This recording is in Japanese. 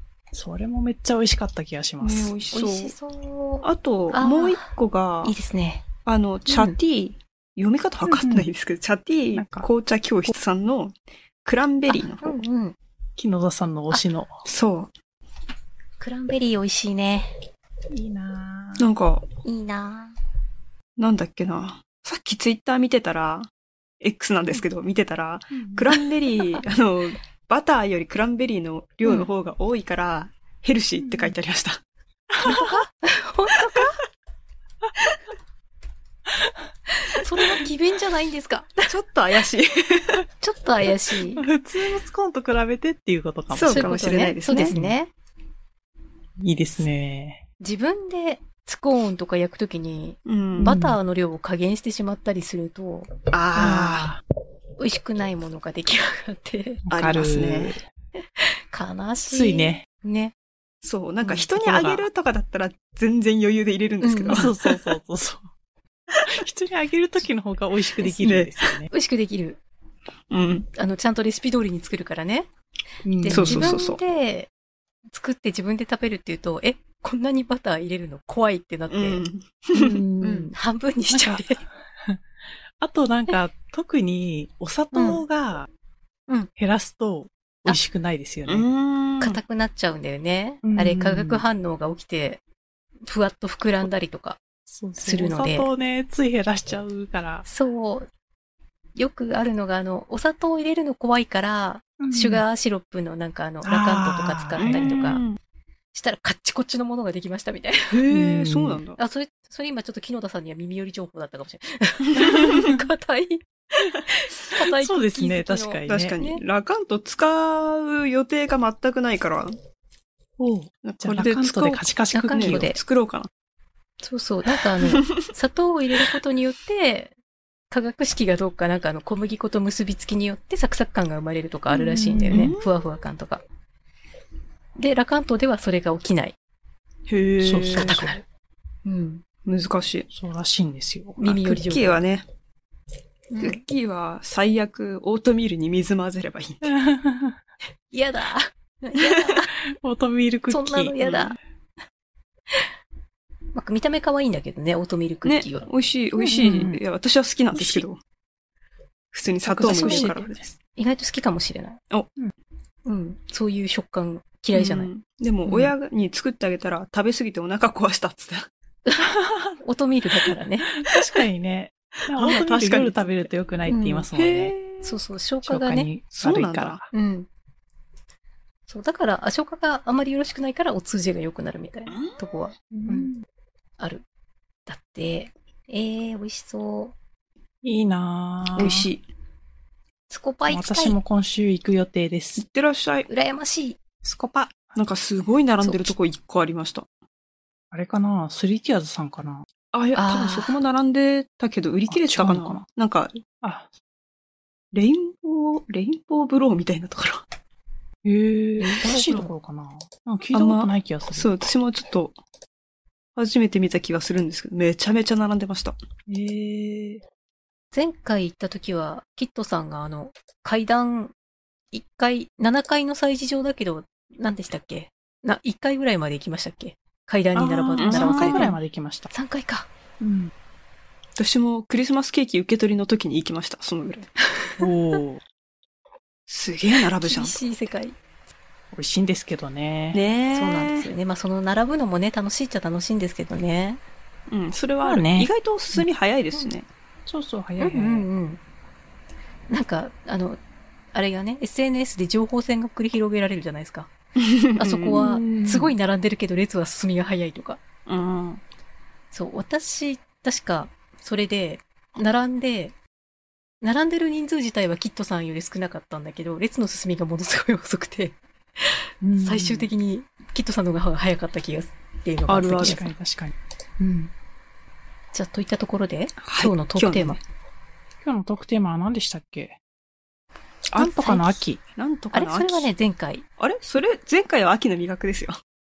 それもめっちゃ美味しかった気がしまね、す。美味し美味しそう。そう。あと、あーもう一個がいい、ですね。あの、チャティ、読み方わかんないですけど、チャテなんィか紅茶教室さんのクランベリーのう方。んうん。木野田さんの推しの。そクランベリー美味しいね。いいなう。なんか、いいななんだっけな。さっきツイッター見てたら、X なんですけど、見てたら、ククラランベ リー、あの、バターよりクランベリーの量の方が多いから、ヘルシーって書いてありました。ぁ。本当かそれは詭弁じゃないんですかちょっと怪しい。ちょっと怪 し い。普通のスコーンと比べてっていうことかもしれそなうい。かもしれないでそすねういうことね。そうですね。いいですね。自分でスコーンとか焼くときに、うん。バターの量を加減してしまったりすると、あ美味しくないものが出来上がって、あ、ありますね。悲しい。つい。ね。ね。そう、なんか人にあげるとかだったら全然余裕で入れるんですけど。うんそうそうそうそうそう。人にあげるときの方が美味しくできるんですよね。美味しくできる。うん。あの、ちゃんとレシピ通りに作るからね。うんで、そう自そうそうそう分で作って自分で食べるっていうと、え、こんなにバター入れるの怖いってなって、ううんん。。うん半分にしちゃうね。あとなんか、特にお砂糖がうん減らすと美味しくないですよね。うん硬くなっちゃうんだよね。うんあれ、化学反応が起きて、ふわっと膨らんだりとか。そうそうするのおで砂糖ね、つい減らしちゃうから。そう。よくあるのが、あの、お砂糖を入れるの怖いから、シュー。ガーシロップのなんかあの、ラカントとか使ったりとうか、んしたらカッチコッチのものができましたみたいへうえ、んそ うなんだ。な。あ、それ、それ今ちょっと木野田さんには耳寄り情報だったかもしれ ない。硬い。硬い。そうですね、確かに、ね。確かに。に、ねラカント使う予定が全くないから、じゃこあ、れラでカン使トおでうカチカチクッラカキントーでを。作ろうかな。そうそう。な んかあの、砂糖を入れることによって、化学式がどうか、なんかあの、小麦粉と結びつきによってサクサク感が生まれるとかあるらしいんだよねう。んふわふわ感とか。で、ラカントではそれが起きない。へえ、そうそう硬くなる。うん。難しい。そうらしいんですよ。耳寄クりッ情キー報。はね、うクんッキーは最悪オートミールに水混ぜればいい。 嫌だ。オートミールクそッんキー。なの嫌だ。 まあ見た目可愛いんだけどね、オートミールクッねキーは。、美味しい、美味しうんうんい。いや、私は好きなんですけど。普通に砂糖も入れるから。意外と好きかもしれない。おうん。うん。そういう食感嫌いじゃない。うんでも、親に作ってあげたら食べ過ぎてお腹壊したっつって。オートミールだからね。 確かにね。オートミール夜食べると良くないって言いますもんね。へそうそう、消化消が化ね。に悪いかそうなんらだ。うん。そう、だから、あ消化があまりよろしくないから、お通じが良くなるみたいなとこはうんある。だって、えー、美味しそう。いいなぁ美味しい。スコパ行きた私い。も今週行く予定でいっす。てらっしゃい。羨ましい。スコパ。なんかすごい並んでるとこ一個ありました。あれかなスリーティアーズさんかなあ、いや、あー多分そこも並んでたけど、売り切れてたかあ違うなのかななんか、あ、レインボー、レインボーブローみたいなと ころ。へえ。え新しいところかななんか聞いたことない気がする。そう、私もちょっと、初めて見た気がするんですけど、めちゃめちゃ並んでました。へえ。前回行った時は、キットさんがあの、階段、1階、7階の催事場だけど、何でしたっけな、1階ぐらいまで行きましたっけ階段に並ば、あー並ば3され回てぐらいまで行きました。 3階か。うん。私もクリスマスケーキ受け取りの時に行きました、そのぐらい。おお。すげえ並ぶじ厳ゃん。しい世界。美味しいんですけどね。ねえ。そうなんですよね。まあ、その並ぶのもね、楽しいっちゃ楽しいんですけどね。うん、それはあまるあね意外と進み早いですしね。そうそう、う早んういん早い。うん。なんか、あの、あれがね、SNS で情報戦が繰り広げられるじゃないですか。あそこはう、んすごい並んでるけど列は進みが早いとか。うん。そう、私、確か、それで、並んで、並んでる人数自体はキットさんより少なかったんだけど、列の進みがものすごい遅くて、うん最終的にキットさんの方が早かった気がすっていうのがった気があるす確かに確かに。うん。じゃあ、といったところで、はい今日のトークテーマ。今日のね今日のトークテーマは何でしたっけあなんとかの秋。なんとあかれのそ秋。れはね、前回。あれそれ、前回は秋の味覚ですよ。